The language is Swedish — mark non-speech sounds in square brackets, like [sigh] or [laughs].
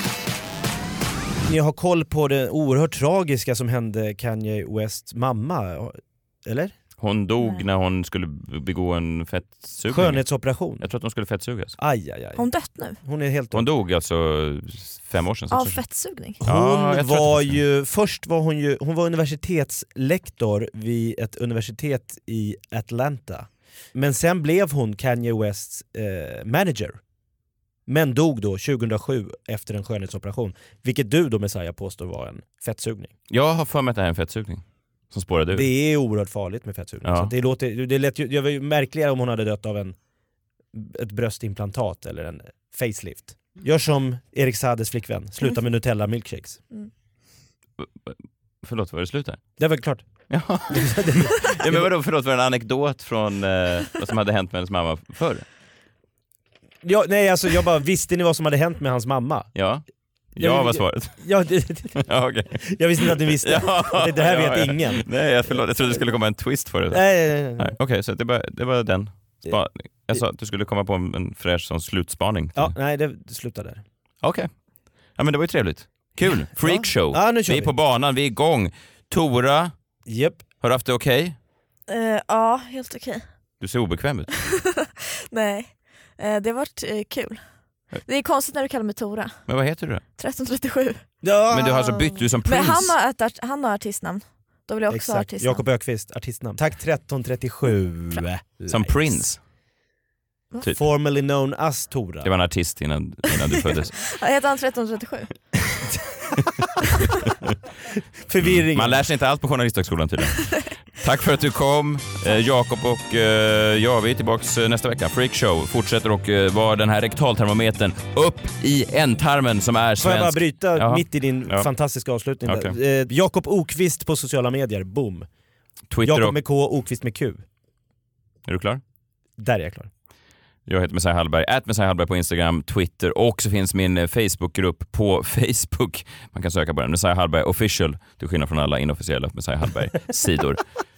Ni har koll på det oerhört tragiska som hände Kanye Wests mamma, eller? Hon dog när hon skulle begå en fettsugning. Skönhetsoperation. Jag tror att hon skulle fettsugas. Aj, aj, aj. Hon dött nu? Hon är helt Hon dog alltså fem år sedan. sex Av år sedan. fettsugning? Hon Ja, jag tror att var det ju, först var hon ju, hon var universitetslektor vid ett universitet i Atlanta. Men sen blev hon Kanye Wests eh, manager. Men dog då 2007 efter en skönhetsoperation. Vilket du då Messiah påstår var en fettsugning. Jag har för mig att det här är en fettsugning som spårade ur. Det är oerhört farligt med fettsugning. Ja. Så att det, låter, det lät ju, det var ju märkligare om hon hade dött av en, ett bröstimplantat eller en facelift. Gör som Erik Saades flickvän, sluta med Nutella milkshakes. Förlåt, var det slut där? Det var klart. [laughs] Ja. ja, men vadå, förlåt, var det en anekdot från eh, vad som hade hänt med hennes mamma förr? Ja, nej alltså jag bara, visste ni vad som hade hänt med hans mamma? Ja? Ja, Ja, men- var svaret. Ja, [laughs] det, [laughs] Ja, okej. jag visste inte att ni visste. Det- det här vet ingen. Nej, jag, förlåt, jag trodde det skulle komma en twist för det. Nej, nej, nej, nej. Okej, så det var, det var den. Spa- jag sa att du skulle komma på en, en fräsch sån slutspaning. Ja, nej det det slutar där. Okej. Ja men det var ju trevligt. Kul. Freakshow. Ja, nu kör vi Oh. är vi. på banan, vi är igång. Tora, Japp. har du haft det okej? Eh, ja, helt okej. Du ser obekväm ut. Nej, Eh, det har varit eh, kul. Det är konstigt när du kallar mig Tora, Men vad heter du då? 1337. Men du har alltså bytt, du är som Men Prince. han har, ett, art- han har artistnamn, då vill jag också ha Exakt, artistnamn. Jakob Ökvist, artistnamn. Tack 1337. Som Likes. Prince. Typ. Formerly known as Tora. Det var en artist innan, innan du [laughs] föddes. Heter han 1337? Förvirring. Man lär sig inte allt på Journalisthögskolan tydligen. Tack för att du kom. Eh, Jakob och eh, jag, vi är tillbaks eh, nästa vecka. Freakshow fortsätter och eh, vara den här rektaltermometern upp i ändtarmen som är svensk. Får jag bara bryta Jaha. mitt i din Ja. fantastiska avslutning? där? Okej. Eh, Jakob Okvist på sociala medier, boom. Twitter Jakob och... med K, Okvist med Q. Är du klar? Där är jag klar. Jag heter Messiah Hallberg, at Messiah Hallberg på Instagram, Twitter och så finns min eh, Facebookgrupp på [laughs] Facebook. Man kan söka på den, Messiah Hallberg official, till skillnad från alla inofficiella Messiah Hallberg-sidor.